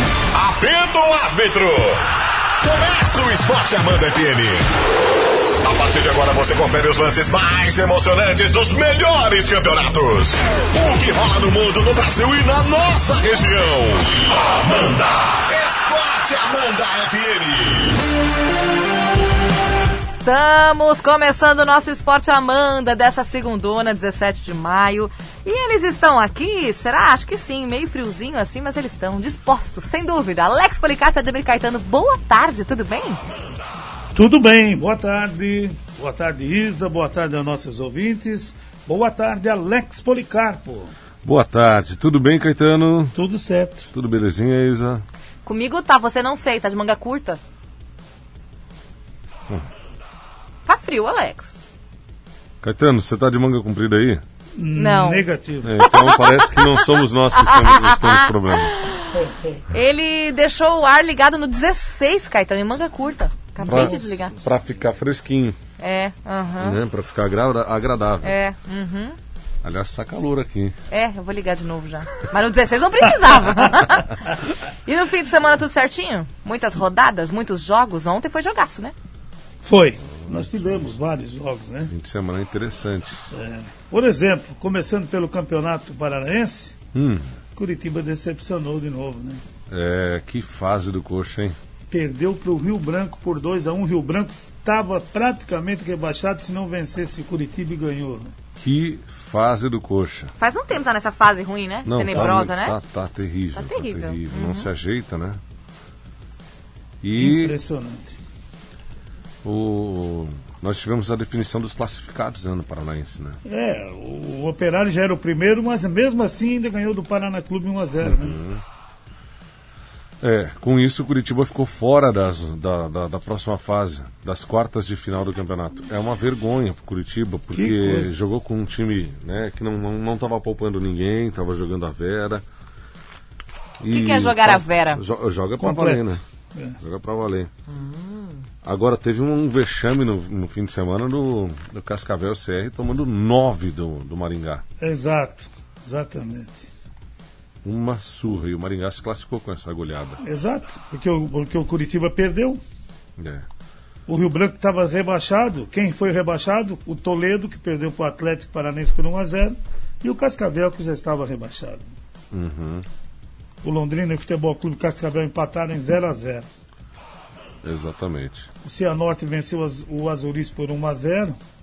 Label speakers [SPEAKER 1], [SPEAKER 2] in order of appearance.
[SPEAKER 1] árbitro. Começa o Esporte Amanda FM. A partir de agora você confere os lances mais emocionantes dos melhores campeonatos. O que rola no mundo, no Brasil e na nossa região. Amanda. Esporte Amanda FM.
[SPEAKER 2] Estamos começando o nosso Esporte Amanda dessa segundona, 17 de maio. E eles estão aqui? Será? Acho que sim, meio friozinho assim, mas eles estão dispostos, sem dúvida. Alex Policarpo e Ademir Caetano, boa tarde, tudo bem?
[SPEAKER 3] Tudo bem, boa tarde. Boa tarde, Isa, boa tarde aos nossos ouvintes. Boa tarde, Alex Policarpo.
[SPEAKER 4] Boa tarde, tudo bem, Caetano?
[SPEAKER 3] Tudo certo.
[SPEAKER 4] Tudo belezinha, Isa?
[SPEAKER 2] Comigo tá, você não sei, tá de manga curta? Hum. Tá frio, Alex.
[SPEAKER 4] Caetano, você tá de manga comprida aí?
[SPEAKER 2] Não.
[SPEAKER 3] Negativo.
[SPEAKER 4] É, então parece que não somos nós que estamos temos problemas.
[SPEAKER 2] Ele deixou o ar ligado no 16, Caetano, em manga curta. Acabei pra, de desligar.
[SPEAKER 4] Pra ficar fresquinho.
[SPEAKER 2] É, aham.
[SPEAKER 4] Uh -huh. né, pra ficar agra agradável.
[SPEAKER 2] É, uhum. -huh.
[SPEAKER 4] Aliás, tá calor aqui.
[SPEAKER 2] É, eu vou ligar de novo já. Mas no 16 não precisava. e no fim de semana tudo certinho? Muitas rodadas, muitos jogos. Ontem foi jogaço, né?
[SPEAKER 3] Foi. Nós tivemos vários jogos, né?
[SPEAKER 4] Fim de semana interessante.
[SPEAKER 3] É. Por exemplo, começando pelo Campeonato Paranaense,
[SPEAKER 4] hum.
[SPEAKER 3] Curitiba decepcionou de novo, né?
[SPEAKER 4] É, que fase do coxa, hein?
[SPEAKER 3] Perdeu para o Rio Branco por 2 a 1 um. Rio Branco estava praticamente rebaixado se não vencesse Curitiba e ganhou. Né?
[SPEAKER 4] Que fase do coxa.
[SPEAKER 2] Faz um tempo tá nessa fase ruim, né?
[SPEAKER 4] Não,
[SPEAKER 2] Tenebrosa,
[SPEAKER 4] tá,
[SPEAKER 2] né?
[SPEAKER 4] Tá, tá
[SPEAKER 2] Tá
[SPEAKER 4] terrível.
[SPEAKER 2] terrível. Tá terrível.
[SPEAKER 4] Uhum. Não se ajeita, né? E...
[SPEAKER 3] Impressionante.
[SPEAKER 4] O... Nós tivemos a definição dos classificados né, no Paranaense, né?
[SPEAKER 3] É, o, o Operário já era o primeiro, mas mesmo assim ainda ganhou do Paraná Clube 1 a 0 uhum. né?
[SPEAKER 4] É, com isso o Curitiba ficou fora das, da, da, da, próxima fase, das quartas de final do campeonato. É uma vergonha para o Curitiba, porque jogou com um time né, que não estava não, não tava poupando ninguém, estava jogando a Vera.
[SPEAKER 2] O que, que, é jogar tá, a Vera?
[SPEAKER 4] Jo, joga para valer, né? É. Joga para valer.
[SPEAKER 2] Hum.
[SPEAKER 4] Uhum. Agora teve um vexame no, no fim de semana do, do Cascavel CR tomando 9 do, do Maringá.
[SPEAKER 3] Exato, exatamente.
[SPEAKER 4] Uma surra e o Maringá se classificou com essa goleada.
[SPEAKER 3] Exato, porque o, porque o Curitiba perdeu.
[SPEAKER 4] É.
[SPEAKER 3] O Rio Branco estava rebaixado. Quem foi rebaixado? O Toledo, que perdeu para o Atlético Paranense por 1x0. E o Cascavel, que já estava rebaixado.
[SPEAKER 4] Uhum.
[SPEAKER 3] O Londrina e o Futebol Clube Cascavel empataram em 0x0.
[SPEAKER 4] Exatamente.
[SPEAKER 3] O Cianorte venceu o Azuris por 1 a 0